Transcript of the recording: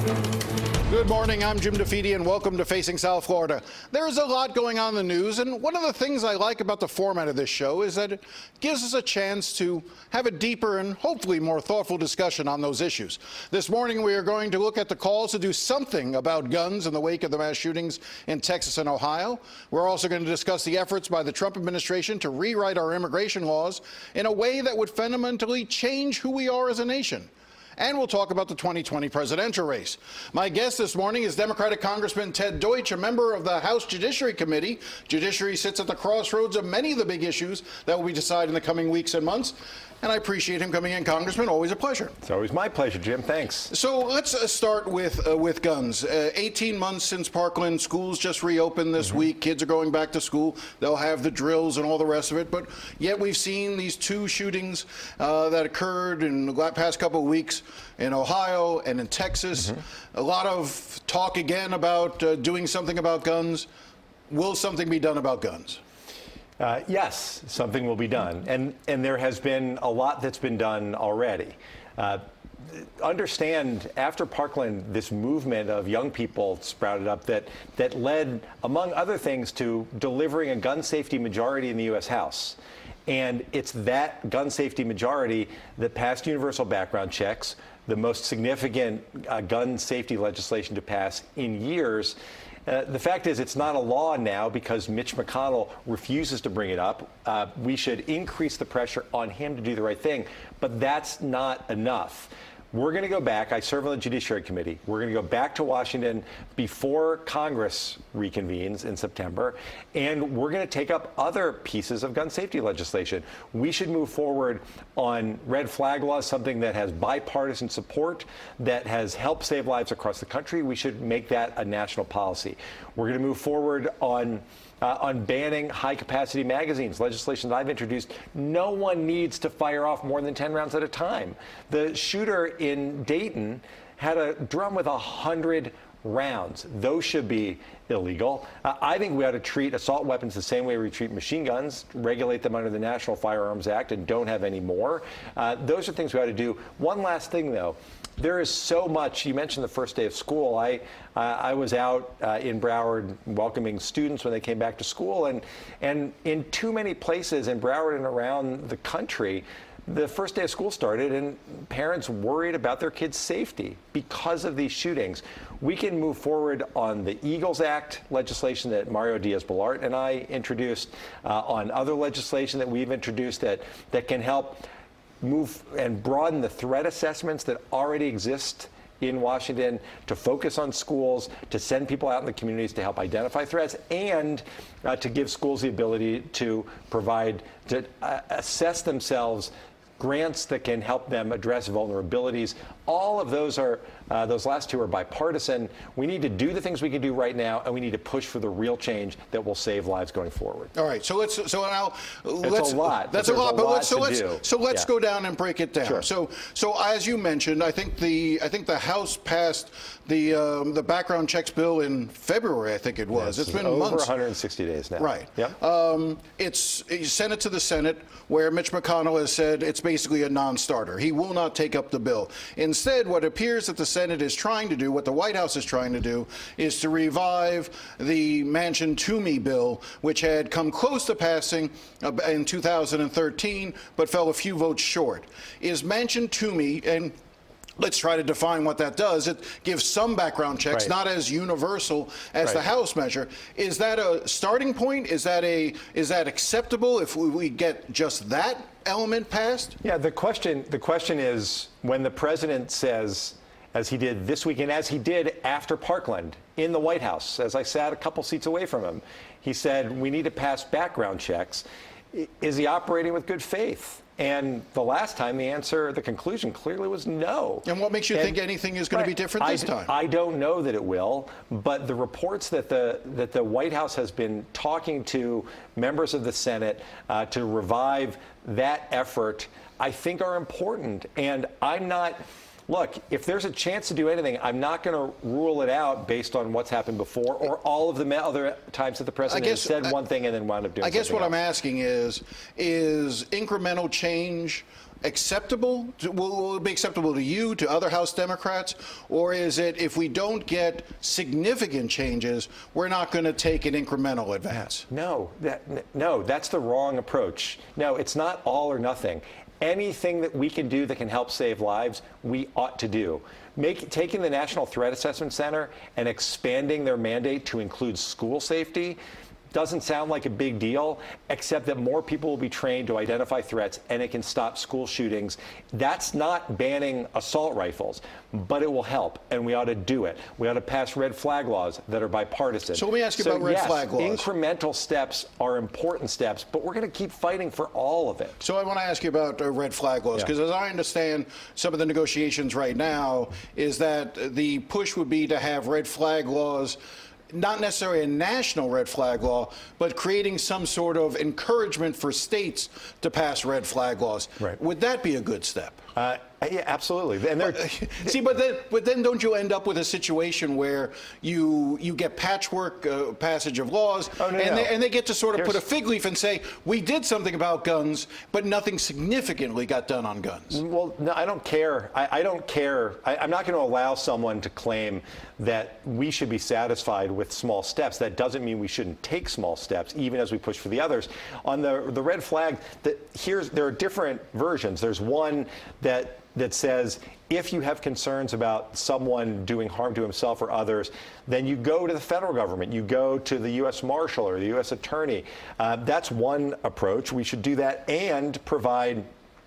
Good morning. I'm Jim DeFede, and welcome to Facing South Florida. There is a lot going on in the news, and one of the things I like about the format of this show is that it gives us a chance to have a deeper and hopefully more thoughtful discussion on those issues. This morning, we are going to look at the calls to do something about guns in the wake of the mass shootings in Texas and Ohio. We're also going to discuss the efforts by the Trump administration to rewrite our immigration laws in a way that would fundamentally change who we are as a nation and we'll talk about the 2020 presidential race. My guest this morning is Democratic Congressman Ted Deutch, a member of the House Judiciary Committee. Judiciary sits at the crossroads of many of the big issues that will be decided in the coming weeks and months and I appreciate him coming in, Congressman. Always a pleasure. It's always my pleasure, Jim. Thanks. So let's uh, start with uh, with guns. Uh, 18 months since Parkland, schools just reopened this mm-hmm. week. Kids are going back to school. They'll have the drills and all the rest of it. But yet we've seen these two shootings uh, that occurred in the past couple of weeks in Ohio and in Texas. Mm-hmm. A lot of talk again about uh, doing something about guns. Will something be done about guns? Uh, yes, something will be done. And, and there has been a lot that's been done already. Uh, understand after Parkland, this movement of young people sprouted up that, that led, among other things, to delivering a gun safety majority in the U.S. House. And it's that gun safety majority that passed universal background checks, the most significant uh, gun safety legislation to pass in years. Uh, the fact is, it's not a law now because Mitch McConnell refuses to bring it up. Uh, we should increase the pressure on him to do the right thing, but that's not enough. We're going to go back. I serve on the Judiciary Committee. We're going to go back to Washington before Congress reconvenes in September, and we're going to take up other pieces of gun safety legislation. We should move forward on red flag laws, something that has bipartisan support, that has helped save lives across the country. We should make that a national policy. We're going to move forward on uh, on banning high capacity magazines, legislation that I've introduced. No one needs to fire off more than 10 rounds at a time. The shooter in Dayton had a drum with 100 rounds. Those should be illegal. Uh, I think we ought to treat assault weapons the same way we treat machine guns, regulate them under the National Firearms Act, and don't have any more. Uh, those are things we ought to do. One last thing, though. There is so much. You mentioned the first day of school. I uh, I was out uh, in Broward welcoming students when they came back to school, and and in too many places in Broward and around the country, the first day of school started and parents worried about their kids' safety because of these shootings. We can move forward on the Eagles Act legislation that Mario Diaz-Balart and I introduced, uh, on other legislation that we've introduced that, that can help move and broaden the threat assessments that already exist in Washington to focus on schools, to send people out in the communities to help identify threats, and uh, to give schools the ability to provide, to uh, assess themselves grants that can help them address vulnerabilities. All of those are, uh, those last two are bipartisan. We need to do the things we can do right now, and we need to push for the real change that will save lives going forward. All right. So let's, so now, let's, a lot. That's a lot, but let's, so let's, do. so let's yeah. go down and break it down. Sure. So, so as you mentioned, I think the, I think the House passed the, um, the background checks bill in February, I think it was. Yes, it's been over months. 160 days now. Right. Yep. Um, it's, you sent it to the Senate, where Mitch McConnell has said it's basically a non-starter. He will not take up the bill. Instead, what appears that the Senate is trying to do, what the White House is trying to do, is to revive the Manchin Toomey bill, which had come close to passing uh, in 2013, but fell a few votes short. Is Manchin Toomey and Let's try to define what that does. It gives some background checks, right. not as universal as right. the House measure. Is that a starting point? Is that a is that acceptable if we, we get just that element passed? Yeah. The question the question is when the president says as he did this weekend, as he did after Parkland in the White House, as I sat a couple seats away from him, he said, we need to pass background checks. Is he operating with good faith? And the last time, the answer, the conclusion clearly was no. And what makes you and, think anything is going right, to be different this I, time? I don't know that it will, but the reports that the that the White House has been talking to members of the Senate uh, to revive that effort, I think, are important. And I'm not look, if there's a chance to do anything, I'm not going to rule it out based on what's happened before or all of the other times that the president guess, said I, one thing and then wound up doing. I guess what else. I'm asking is, is incremental change acceptable? To, will, will, it be acceptable to you, to other House Democrats, or is it if we don't get significant changes, we're not going to take an incremental advance? No, that, no, that's the wrong approach. No, it's not all or nothing. Anything that we can do that can help save lives, we ought to do. Make, taking the National Threat Assessment Center and expanding their mandate to include school safety doesn't sound like a big deal, except that more people will be trained to identify threats and it can stop school shootings. That's not banning assault rifles, but it will help, and we ought to do it. We ought to pass red flag laws that are bipartisan. So let me ask you so about red yes, flag laws. Incremental steps are important steps, but we're going to keep fighting for all of it. So I want to ask you about uh, red flag laws, because yeah. as I understand some of the negotiations right now, is that the push would be to have red flag laws not necessarily a national red flag law, but creating some sort of encouragement for states to pass red flag laws. Right. Would that be a good step? Uh, yeah, absolutely. And but, see, but then, but then, don't you end up with a situation where you you get patchwork uh, passage of laws, oh, no, and, no. They, and they get to sort of Here's, put a fig leaf and say we did something about guns, but nothing significantly got done on guns. Well, no, I don't care. I, I don't care. I, I'm not going to allow someone to claim that we should be satisfied with small steps. That doesn't mean we shouldn't take small steps, even as we push for the others. On the the red flag, that here's there are different versions. There's one that that says if you have concerns about someone doing harm to himself or others, then you go to the federal government. You go to the U.S. Marshal or the U.S. Attorney. Uh, that's one approach. We should do that and provide